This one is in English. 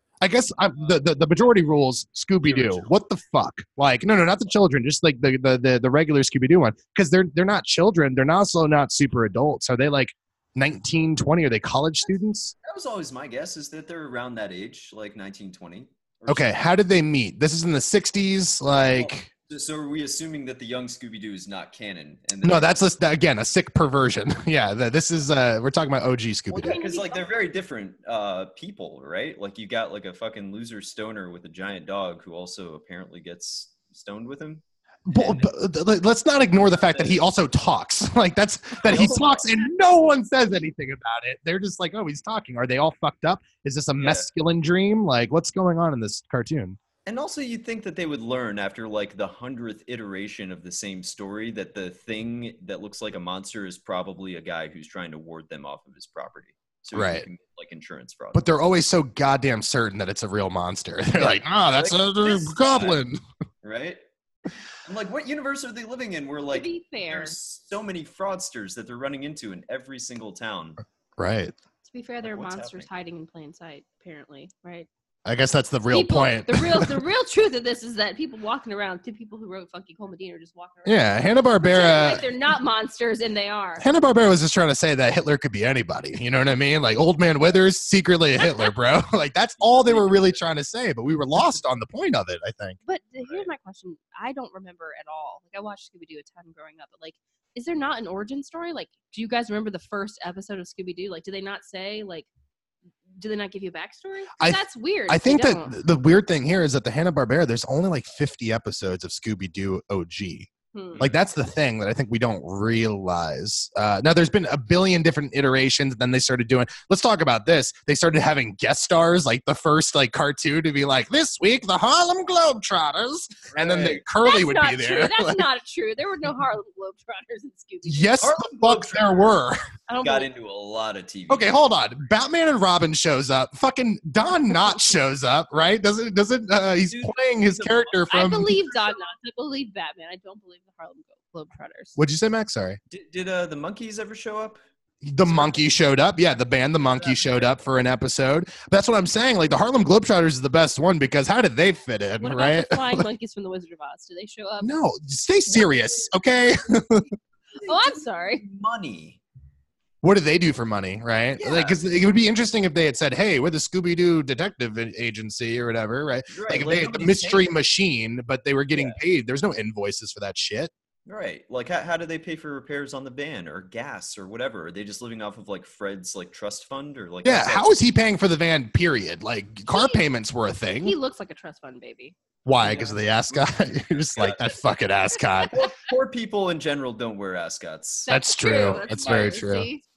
I guess I, the, the the majority rules Scooby Doo. What the fuck? Like no no not the children, just like the the the, the regular Scooby Doo one because they're they're not children. They're also not super adults. Are they like 19, 20? Are they college students? That was always my guess is that they're around that age, like 1920. or Okay, how did they meet? This is in the 60s. Like so. So are we assuming that the young Scooby Doo is not canon? And no, that's a, again a sick perversion. yeah, the, this is uh we're talking about OG Scooby Doo. because like they're very different uh, people, right? Like you got like a fucking loser stoner with a giant dog who also apparently gets stoned with him. But, but let's not ignore the fact that he also talks. Like that's that he talks and no one says anything about it. They're just like, oh, he's talking. Are they all fucked up? Is this a Yeah. masculine dream? Like, what's going on in this cartoon? And also, you'd think that they would learn after like the hundredth iteration of the same story that the thing that looks like a monster is probably a guy who's trying to ward them off of his property. So he can Right. commit, like insurance fraud. But they're always so goddamn certain that it's a real monster. They're Yeah. like, oh, that's Like, a, this goblin. right? I'm like, what universe are they living in? Where like to be fair, there's so many fraudsters that they're running into in every single town. Right. to be fair, there are what's monsters happening? hiding in plain sight. Apparently, right? I guess that's the real People- point. The real, the real truth of this is that people walking around, two people who wrote Funky Cold Medina are just walking around. yeah, Hanna Barbera. like they're not monsters, and they are. Hanna Barbera was just trying to say that Hitler could be anybody. You know what I mean? Like Old Man Withers, secretly a Hitler, bro. like that's all they were really trying to say. But we were lost on the point of it. I think. But here's my question: I don't remember at all. Like I watched Scooby Doo a ton growing up, but like, is there not an origin story? Like, do you guys remember the first episode of Scooby Doo? Like, do they not say like? Do they not give you a backstory? I- that's weird. I think that the weird thing here is that the Hanna Barbera, there's only like 50 episodes of Scooby Doo OG. Hmm. Like that's the thing that I think we don't realize. Uh, now there's been a billion different iterations. Then they started doing. Let's talk about this. They started having guest stars, like the first like cartoon to be like this week the Harlem Globetrotters, and then the Curly That's would not be there. That's Like, not true. There were no Harlem Globetrotters in Scooby. Doo. yes, the Harlem fuck there were. I don't got believe- into a lot of TV. Okay, hold on. Batman and Robin shows up. Fucking Don Knotts shows up, right? Doesn't doesn't uh, he's Dude, playing his character a character I believe Don Knotts. I believe Batman. I don't believe the Harlem Globetrotters. What'd you say, Max? Sorry. Did, did uh, the Monkees ever show up? The monkey showed up. Yeah, the band The Monkey showed up for an episode. That's what I'm saying. Like the Harlem Globetrotters is the best one because how did they fit in, What about right? the flying monkeys from the Wizard of Oz? Do they show up? No, stay serious, okay? Oh, I'm sorry. Money. What do they do for money, right? Yeah. Like, 'cause it would be interesting if they had said, "Hey, we're the Scooby Doo Detective Agency" or whatever, right? Right. Like if they had the Mystery paying- Machine, but they were getting Yeah. paid. There's no invoices for that shit. Right. Like, how, how do they pay for repairs on the van or gas or whatever? Are they just living off of like Fred's like trust fund or like? Yeah, how's that- how is he paying for the van? Period. Like car He- payments were a thing. He looks like a trust fund baby. Why? Because of the ascot. You're just like that fucking ascot. Poor, poor people in general don't wear ascots. That's true. That's very true. See?